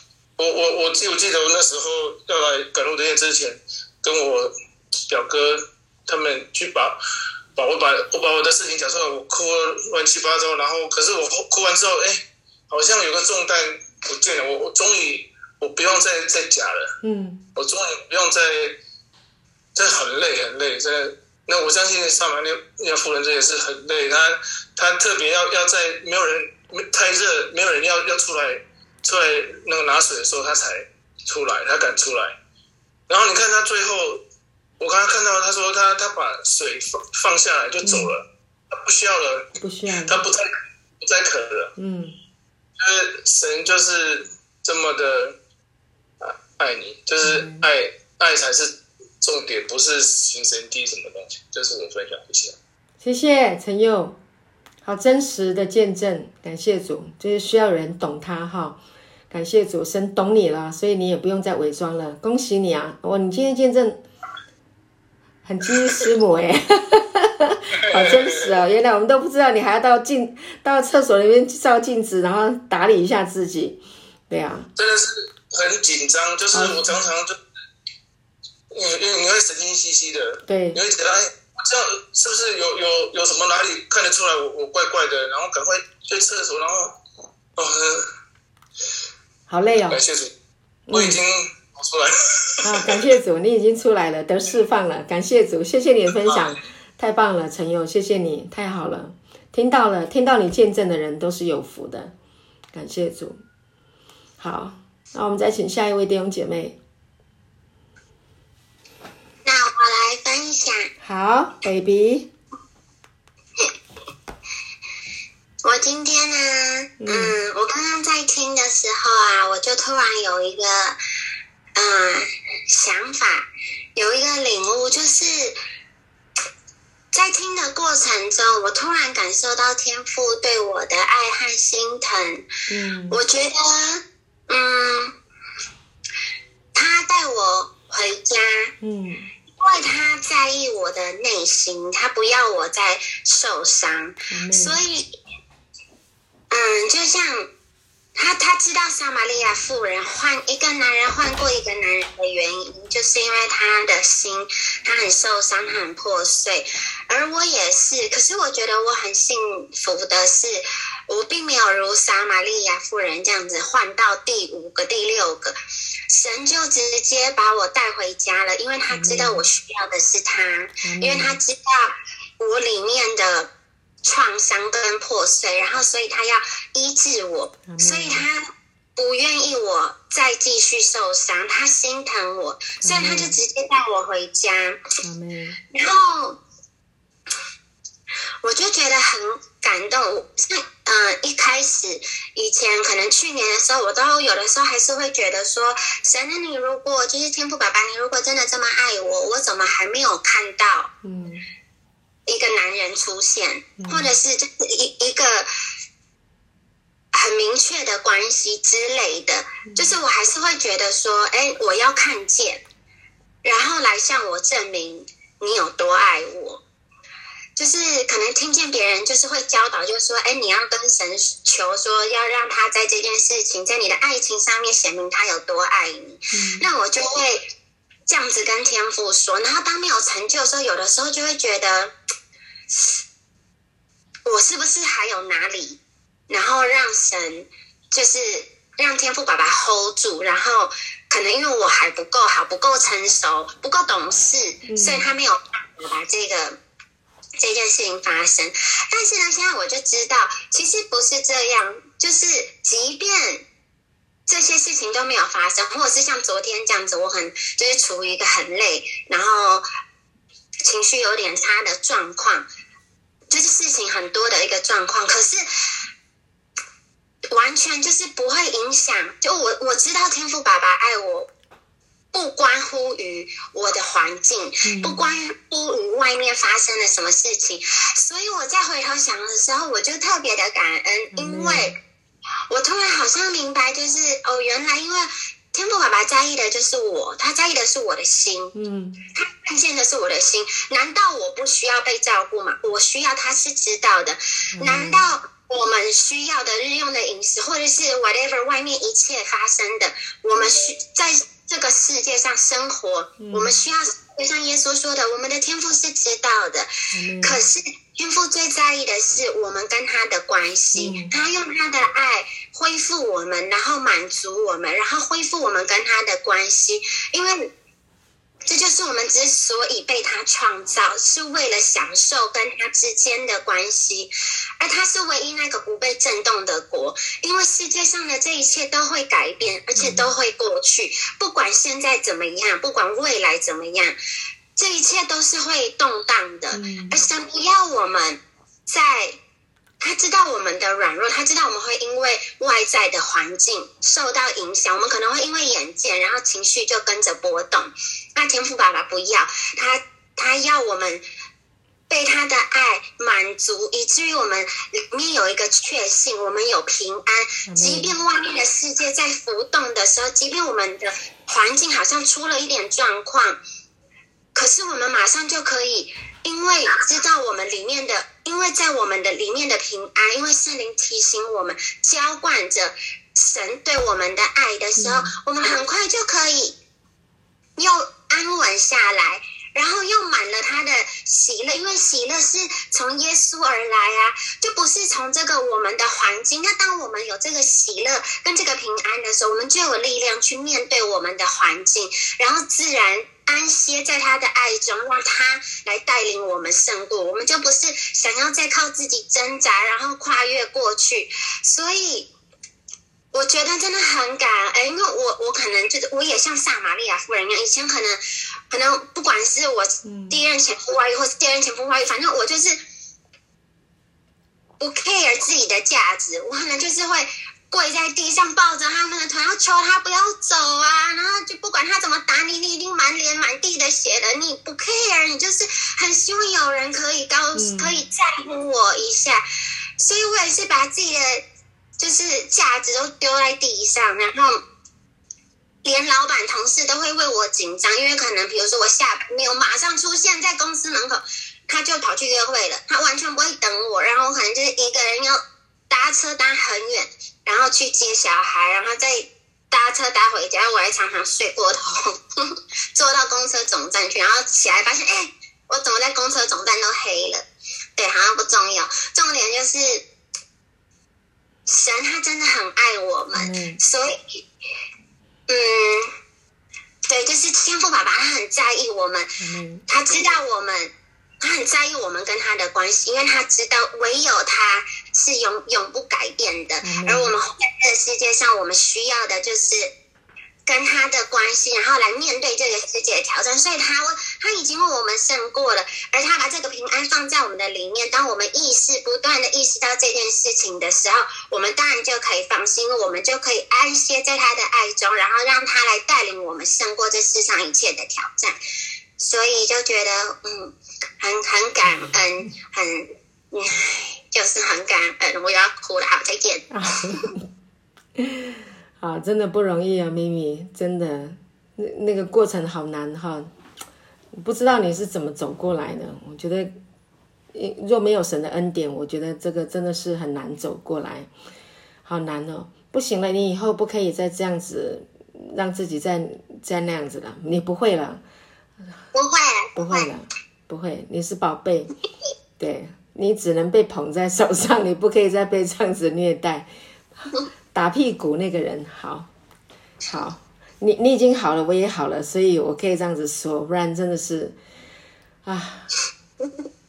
我我我记我记得我那时候要来赶路的夜之前，跟我表哥他们去把把我把我把我的事情讲出来，我哭了乱七八糟，然后可是我哭完之后，哎，好像有个重担不见了，我我终于我不用再再假了，嗯，我终于不用再，这很累很累，真的。那我相信上完那那夫人这也是很累，她她特别要要在没有人太热，没有人要要出来出来那个拿水的时候，他才出来，他敢出来。然后你看他最后，我刚刚看到他说他他把水放放下来就走了，他不需要了，不需要，他不再不再渴了。嗯，就是神就是这么的啊爱你，就是嗯爱爱才是重点，不是行神迹什么东西。这是我分享一下。谢谢陈佑，好真实的见证，感谢主，就是需要有人懂他哈。感谢主，神懂你了，所以你也不用再伪装了。恭喜你啊！我，你今天见证很基于师母哎，好真实哦！原来我们都不知道，你还要到镜到厕所里面去照镜子，然后打理一下自己。对啊，真的是很紧张，就是我常常就，因为因为你会神经兮兮的，对你会觉得哎，我这样是不是有有有什么哪里看得出来我我怪怪的，然后赶快去厕所，然后哦，好累哦感。谢主，我已经跑出来了。啊，感谢主，你已经出来了，得释放了，感谢主，谢谢你的分享，太棒了，陈佑，谢谢你，太好了，听到了，听到你见证的人都是有福的，感谢主。好，那我们再请下一位弟兄姐妹。那我来分享。好，baby。我今天呢，嗯，我刚刚在听的时候啊，我就突然有一个，嗯，想法，有一个领悟，就是在听的过程中，我突然感受到天父对我的爱和心疼。嗯。我觉得，嗯，他带我回家，嗯。因为他在意我的内心，他不要我再受伤，阿所以，嗯，就像他他知道撒玛利亚妇人换一个男人换过一个男人的原因，就是因为他的心他很受伤，他很破碎，而我也是。可是我觉得我很幸福的是，我并没有如撒玛利亚妇人这样子换到第五个、第六个，神就直接把我带回家了，因为他知道我需要的是他，因为他知道我里面的创伤跟破碎，然后所以他要医治我，嗯所以他不愿意我再继续受伤，他心疼我，所以他就直接带我回家，然后我就觉得很感动。像呃一开始以前可能去年的时候，我都有的时候还是会觉得说，神，那你如果就是天父爸爸，你如果真的这么爱我，我怎么还没有看到？嗯一个男人出现，嗯或者是就是一一个很明确的关系之类的，就是我还是会觉得说，哎，我要看见，然后来向我证明你有多爱我。就是可能听见别人就是会教导，就说，哎，你要跟神求说，要让他在这件事情，在你的爱情上面显明他有多爱你。嗯那我就会这样子跟天父说，然后当没有成就的时候，有的时候就会觉得，我是不是还有哪里，然后让神就是让天赋爸爸 hold 住，然后可能因为我还不够好，不够成熟，不够懂事，嗯所以他没有办法把这个。这件事情发生，但是呢，现在我就知道，其实不是这样，就是即便这些事情都没有发生，或者是像昨天这样子，我很就是处于一个很累，然后情绪有点差的状况，就是事情很多的一个状况，可是完全就是不会影响。就我我知道天赋爸爸爱我，不关乎于我的环境，嗯。不关乎于外面发生了什么事情，所以我在回头想的时候，我就特别的感恩，因为我突然好像明白，就是哦，原来因为天赋爸爸在意的就是我，他在意的是我的心，嗯他看见的是我的心。难道我不需要被照顾吗？我需要，他是知道的。难道我们需要的日用的饮食，或者是 whatever 外面一切发生的，我们需在这个世界上生活，我们需要，就像耶稣说的，我们的天赋是知道的。可是天赋最在意的是我们跟他的关系，嗯他用他的爱恢复我们，然后满足我们，然后恢复我们跟他的关系，因为。这就是我们之所以被他创造，是为了享受跟他之间的关系，而他是唯一那个不被震动的国。因为世界上的这一切都会改变，而且都会过去，不管现在怎么样，不管未来怎么样，这一切都是会动荡的。嗯而神不要我们在，他知道我们的软弱，他知道我们会因为外在的环境受到影响，我们可能会因为眼见，然后情绪就跟着波动。那天赋爸爸不要他，他要我们被他的爱满足，以至于我们里面有一个确信，我们有平安。即便外面的世界在浮动的时候，即便我们的环境好像出了一点状况，可是我们马上就可以，因为知道我们里面的，因为在我们的里面的平安，因为圣灵提醒我们，浇灌着神对我们的爱的时候，我们很快就可以又安稳下来。然后又满了他的喜乐，因为喜乐是从耶稣而来啊，就不是从这个我们的环境。那当我们有这个喜乐跟这个平安的时候，我们就有力量去面对我们的环境，然后自然安歇在他的爱中，让他来带领我们胜过。我们就不是想要再靠自己挣扎，然后跨越过去。所以我觉得真的很感恩，因为我我可能就是我也像撒玛利亚夫人一样，以前可能可能不管是我第一任前夫外遇，或是第二任前夫外遇，反正我就是不 care 自己的价值，我可能就是会。跪在地上抱着他们的腿，要求他不要走啊！然后就不管他怎么打你，你已经满脸满地的血了，你不 care，你就是很希望有人可以告，可以在乎我一下。所以我也是把自己的就是价值都丢在地上，然后连老板同事都会为我紧张，因为可能比如说我下班没有马上出现在公司门口，他就跑去约会了，他完全不会等我，然后可能就是一个人要搭车搭很远。然后去接小孩，然后再搭车搭回家。我还常常睡过头，坐到公车总站去，然后起来发现，哎，我怎么在公车总站都黑了？对，好像不重要，重点就是神他真的很爱我们，所以，嗯，对，就是天父爸爸他很在意我们，他知道我们。他很在意我们跟他的关系，因为他知道唯有他是永永不改变的，而我们在这个世界上，我们需要的就是跟他的关系，然后来面对这个世界的挑战。所以，他他已经为我们胜过了，而他把这个平安放在我们的里面。当我们意识不断的意识到这件事情的时候，我们当然就可以放心，我们就可以安歇在他的爱中，然后让他来带领我们胜过这世上一切的挑战。所以就觉得，嗯，很很感恩，很，就是很感恩。我要哭了，好，再见。好，真的不容易啊，咪咪，真的，那那个过程好难哈。不知道你是怎么走过来的？我觉得，若没有神的恩典，我觉得这个真的是很难走过来，好难哦。不行了，你以后不可以再这样子，让自己再再那样子了，你不会了。不会，不会的，不会。你是宝贝，对你只能被捧在手上，你不可以再被这样子虐待。打屁股那个人，好，好，你你已经好了，我也好了，所以我可以这样子说，不然真的是啊。